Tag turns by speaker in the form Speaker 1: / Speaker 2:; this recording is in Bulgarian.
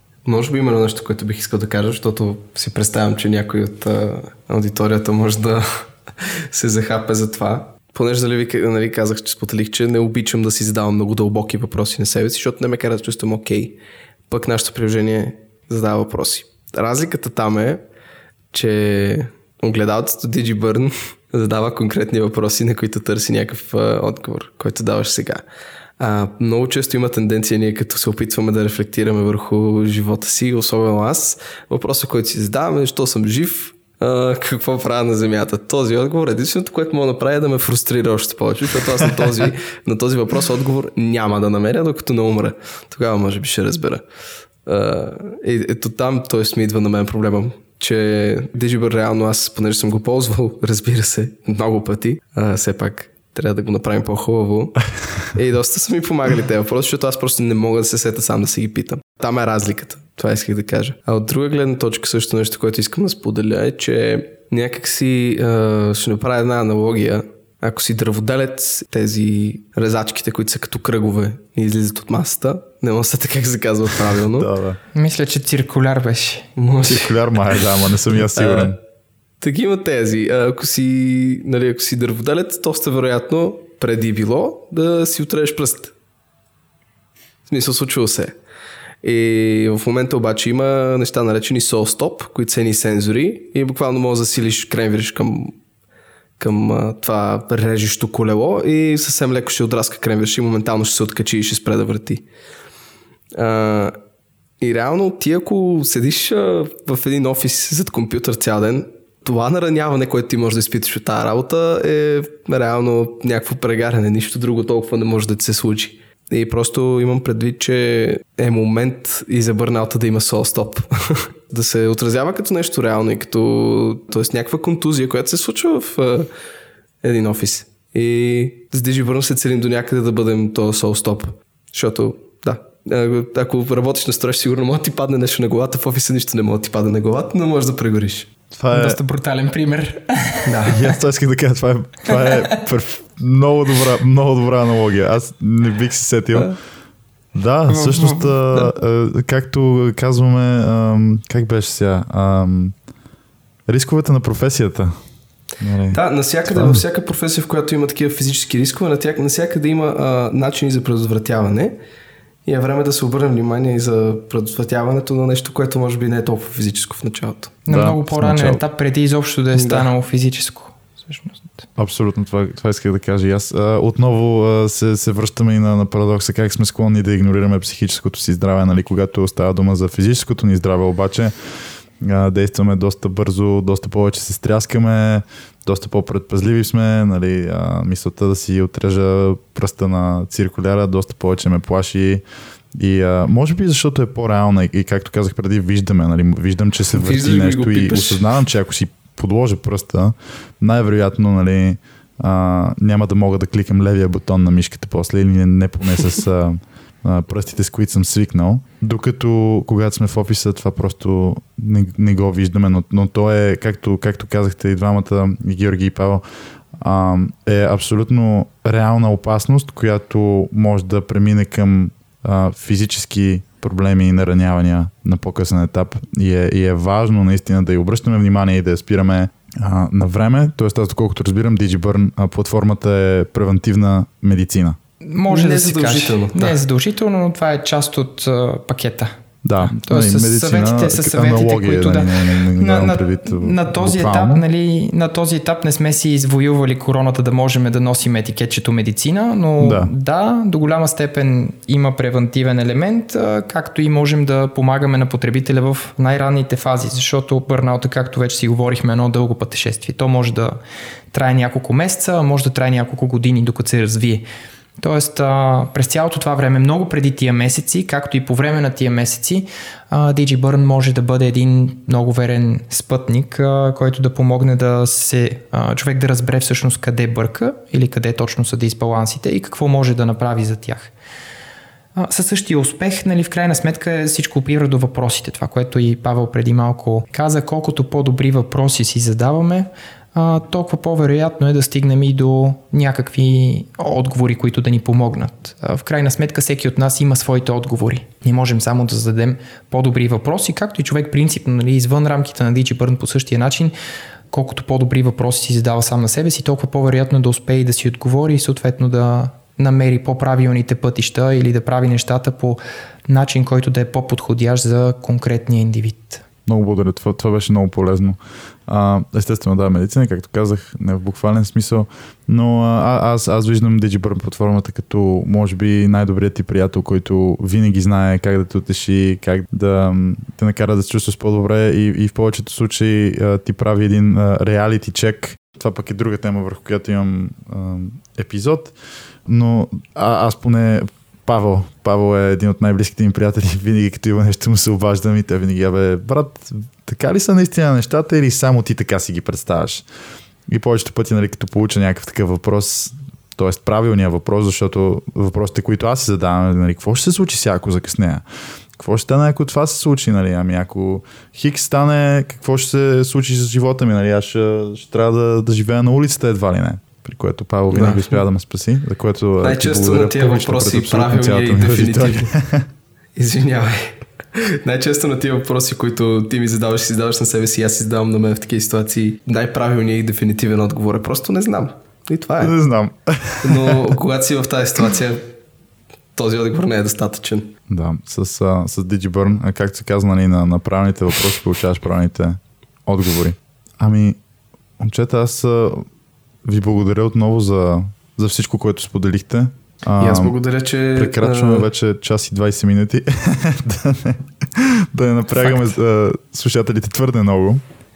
Speaker 1: Може би има нещо, което бих искал да кажа, защото си представям, че някой от а, аудиторията може да се захапе за това. Понеже дали ви нали, казах, че споделих, че не обичам да си задавам много дълбоки въпроси на себе си, защото не ме кара да чувствам окей. Okay. Пък нашето приложение задава въпроси. Разликата там е, че огледалцето DigiBurn задава конкретни въпроси, на които търси някакъв а, отговор, който даваш сега. А, много често има тенденция ние като се опитваме да рефлектираме върху живота си, особено аз. Въпросът, който си задаваме е, защо съм жив, а, какво правя на земята. Този отговор, единственото, което мога да направя е да ме фрустрира още повече, защото аз на този, на този въпрос отговор няма да намеря, докато не умра. Тогава може би ще разбера. А, и, ето там той ми идва на мен проблема че Digibur реално аз, понеже съм го ползвал, разбира се, много пъти, а, все пак трябва да го направим по-хубаво. И доста са ми помагали тези въпроси, защото аз просто не мога да се сета сам да си ги питам. Там е разликата. Това исках да кажа. А от друга гледна точка също нещо, което искам да споделя е, че някак си ще направя една аналогия. Ако си дърводелец, тези резачките, които са като кръгове и излизат от масата, не мога да как се казва правилно.
Speaker 2: да, да.
Speaker 3: Мисля, че циркуляр беше.
Speaker 1: Може.
Speaker 2: Циркуляр май, да, ама не съм я сигурен.
Speaker 1: Такива тези. Ако си, нали, ако си дърводелец, доста вероятно преди било да си отрежеш пръст. В смисъл, случва се. И в момента обаче има неща наречени soul stop, които са ни сензори и буквално може да засилиш кремвириш към, към това режещо колело и съвсем леко ще отраска кремвириш и моментално ще се откачи и ще спре да върти. А, и реално ти ако седиш а, в един офис зад компютър цял ден, това нараняване, което ти можеш да изпиташ от тази работа е реално някакво прегаряне. Нищо друго толкова не може да ти се случи. И просто имам предвид, че е момент и за бърналта да има сол стоп. да се отразява като нещо реално и като т.е. някаква контузия, която се случва в uh, един офис. И с DigiBurn се целим до някъде да бъдем то сол стоп. Защото, да, ако работиш на строеж, сигурно може да ти падне нещо на главата, в офиса нищо не може да ти падне на главата, но можеш да прегориш.
Speaker 3: Това е... Доста брутален пример.
Speaker 2: Да, и аз това исках да кажа. Това е, това е перф... много, добра, много добра аналогия. Аз не бих се сетил. Да, всъщност, а, а, както казваме, а, как беше сега? А, рисковете на професията.
Speaker 1: Нали? Да, навсякъде, във всяка професия, в която има такива физически рискове, навсякъде има а, начини за предотвратяване. И е време да се обърнем внимание и за предотвратяването на нещо, което може би не е толкова физическо в началото.
Speaker 3: На да, много по-ранен етап, преди изобщо да е станало да. физическо. Всъщност.
Speaker 2: Абсолютно, това, това исках да кажа и аз. А, отново а, се, се връщаме и на, на парадокса, как сме склонни да игнорираме психическото си здраве, нали, когато става дума за физическото ни здраве, обаче а, действаме доста бързо, доста повече се стряскаме, доста по-предпазливи сме, нали, а, мисълта да си отрежа пръста на циркуляра доста повече ме плаши. И а, може би защото е по-реална и, и както казах преди, виждаме, нали, виждам, че се върти нещо и осъзнавам, че ако си подложа пръста, най-вероятно нали, а, няма да мога да кликам левия бутон на мишката после или не, не поне с а, а, пръстите, с които съм свикнал. Докато когато сме в офиса, това просто не, не го виждаме, но, но то е, както, както казахте и двамата, и Георги и Павел, а, е абсолютно реална опасност, която може да премине към а, физически проблеми и наранявания на по-късен етап. И е, и е важно наистина да й обръщаме внимание и да я спираме а, на време. Тоест, аз доколкото разбирам, DigiBurn а, платформата е превентивна медицина.
Speaker 3: Може
Speaker 1: Не
Speaker 3: да
Speaker 1: е
Speaker 3: се каже.
Speaker 1: задължително,
Speaker 3: Не е
Speaker 1: да.
Speaker 3: задължително, но това е част от а, пакета.
Speaker 2: Да,
Speaker 3: Тоест,
Speaker 2: нали,
Speaker 3: с съветите, с съветите,
Speaker 2: аналогия,
Speaker 3: които да-
Speaker 2: нали, не, не, не,
Speaker 3: на, на,
Speaker 2: предвид
Speaker 3: на, този
Speaker 2: буквално.
Speaker 3: етап, нали, на този етап не сме си извоювали короната да можем да носим етикетчето медицина, но
Speaker 2: Да.
Speaker 3: да, до голяма степен има превентивен елемент, както и можем да помагаме на потребителя в най-ранните фази, защото бърнаута, както вече си говорихме, е едно дълго пътешествие. То може да трае няколко месеца, може да трае няколко години, докато се развие. Тоест, а, през цялото това време, много преди тия месеци, както и по време на тия месеци, а, DigiBurn може да бъде един много верен спътник, а, който да помогне да се, а, човек да разбере всъщност къде бърка или къде точно са дисбалансите и какво може да направи за тях. А, със същия успех, нали, в крайна сметка всичко опира до въпросите. Това, което и Павел преди малко каза, колкото по-добри въпроси си задаваме, толкова по-вероятно е да стигнем и до някакви отговори, които да ни помогнат. В крайна сметка всеки от нас има своите отговори. Не можем само да зададем по-добри въпроси, както и човек принципно, нали, извън рамките на DigiBurn по същия начин, колкото по-добри въпроси си задава сам на себе си, толкова по-вероятно е да успее и да си отговори и съответно да намери по-правилните пътища или да прави нещата по начин, който да е по-подходящ за конкретния индивид.
Speaker 2: Много благодаря. Това, това беше много полезно. А, естествено, да, медицина, както казах, не в буквален смисъл, но а, аз, аз виждам DigiBurn платформата като, може би, най-добрият ти приятел, който винаги знае как да те утеши, как да те накара да се чувстваш по-добре и, и в повечето случаи а, ти прави един реалити чек. Това пък е друга тема, върху която имам а, епизод, но а, аз поне Павел. Павел е един от най-близките ми приятели. Винаги като има нещо му се обаждам и те винаги, абе, брат, така ли са наистина нещата или само ти така си ги представяш? И повечето пъти, нали, като получа някакъв такъв въпрос, т.е. правилния въпрос, защото въпросите, които аз си задавам, нали, какво ще се случи сега, ако закъснея? Какво ще стане, ако това се случи, нали? Ами ако Хикс стане, какво ще се случи с живота ми, нали? Аз ще, ще трябва да, да живея на улицата едва ли не. При което Павел винаги
Speaker 1: Да.
Speaker 2: успя да ме спаси, за което
Speaker 1: Най-често на тия въпроси
Speaker 2: пред абсолютно
Speaker 1: правилни
Speaker 2: цялата
Speaker 1: и дефинитивни. Извинявай. Най-често на тия въпроси, които ти ми задаваш, си задаваш на себе си, аз си задавам на мен в такива ситуации, най-правилният и дефинитивен отговор е просто не знам. И това е.
Speaker 2: Не знам.
Speaker 1: Но когато си в тази ситуация, този отговор не е достатъчен.
Speaker 2: Да, с, с DigiBurn, както се казва, нали, на, на правилните въпроси получаваш правилните отговори. Ами, момчета, аз ви благодаря отново за, за всичко, което споделихте. А,
Speaker 1: И аз благодаря, че...
Speaker 2: Прекрачваме
Speaker 1: а,
Speaker 2: вече час и 20 минути. да, не, да не напрягаме а, слушателите твърде много.